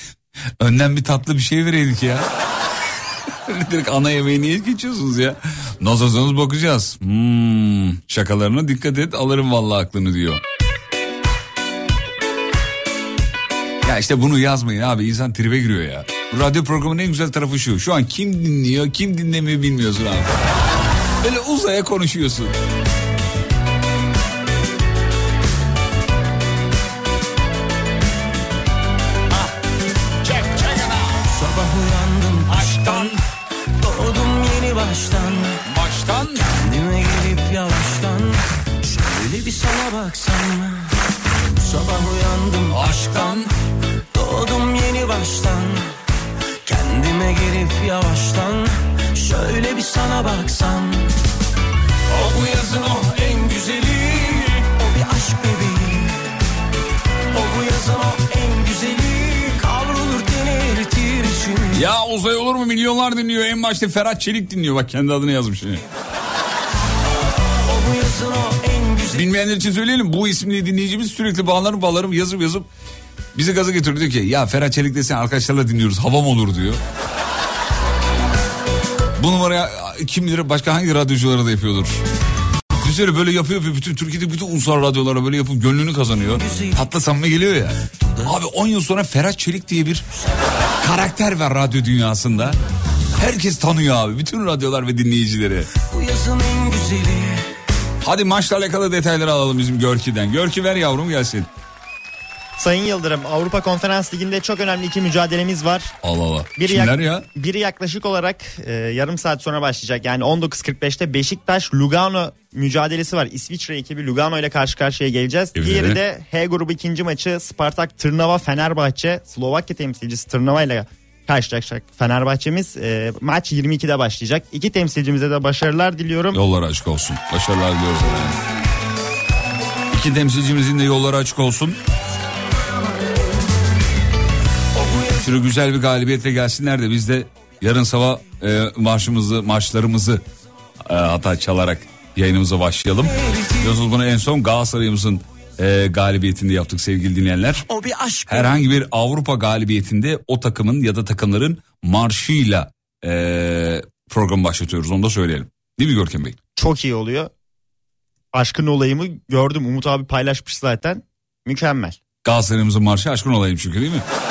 Önden bir tatlı bir şey vereydik ya. Direkt ana yemeği niye geçiyorsunuz ya? Nasılsınız bakacağız. Hmm, şakalarına dikkat et alırım vallahi aklını diyor. Ya işte bunu yazmayın abi insan tribe giriyor ya. Bu radyo programının en güzel tarafı şu. Şu an kim dinliyor kim dinlemiyor bilmiyorsun abi. Böyle uzaya konuşuyorsun. Sabah Sabah uyandım aşktan Doğdum yeni baştan Kendime gelip yavaştan Şöyle bir sana baksam O bu yazın o en güzeli O bir aşk bebeği O bu yazın o en güzeli Kavrulur tenir eritir için Ya uzay olur mu milyonlar dinliyor. En başta Ferhat Çelik dinliyor. Bak kendi adını yazmış. O Bilmeyenler için söyleyelim. Bu isimli dinleyicimiz sürekli bağlanıp bağlanıp yazıp yazıp bizi gaza getiriyor. Diyor ki ya Ferhat Çelik desen arkadaşlarla dinliyoruz. Havam olur diyor. Bu numaraya kim bilir başka hangi radyoculara da yapıyordur. Düşünsene böyle yapıyor yapıyor bütün Türkiye'de bütün ulusal radyolara böyle yapıp gönlünü kazanıyor. Tatlı samimi geliyor ya. Abi 10 yıl sonra Ferhat Çelik diye bir karakter var radyo dünyasında. Herkes tanıyor abi. Bütün radyolar ve dinleyicileri. Bu yazın en güzeli Hadi maçla alakalı detayları alalım bizim Görki'den. Görki ver yavrum gelsin. Sayın Yıldırım Avrupa Konferans Ligi'nde çok önemli iki mücadelemiz var. Allah Allah. Biri, Kimler ya? biri yaklaşık olarak e, yarım saat sonra başlayacak. Yani 19.45'te Beşiktaş Lugano mücadelesi var. İsviçre ekibi Lugano ile karşı karşıya geleceğiz. Evet. Diğeri de H grubu ikinci maçı Spartak Tırnava Fenerbahçe Slovakya temsilcisi Tırnava ile karşılaşacak Fenerbahçe'miz. E, maç 22'de başlayacak. İki temsilcimize de başarılar diliyorum. Yolları açık olsun. Başarılar diliyoruz efendim. İki temsilcimizin de yolları açık olsun. Şöyle güzel bir galibiyetle gelsinler de biz de yarın sabah e, marşımızı, marşlarımızı e, hatta çalarak yayınımıza başlayalım. Biliyorsunuz bunu en son Galatasaray'ımızın e, galibiyetinde yaptık sevgili dinleyenler. O bir aşk Herhangi bir Avrupa galibiyetinde o takımın ya da takımların marşıyla e, program başlatıyoruz onu da söyleyelim. Değil mi Görkem Bey? Çok iyi oluyor. Aşkın olayımı gördüm. Umut abi paylaşmış zaten. Mükemmel. Galatasaray'ımızın marşı aşkın olayım çünkü değil mi?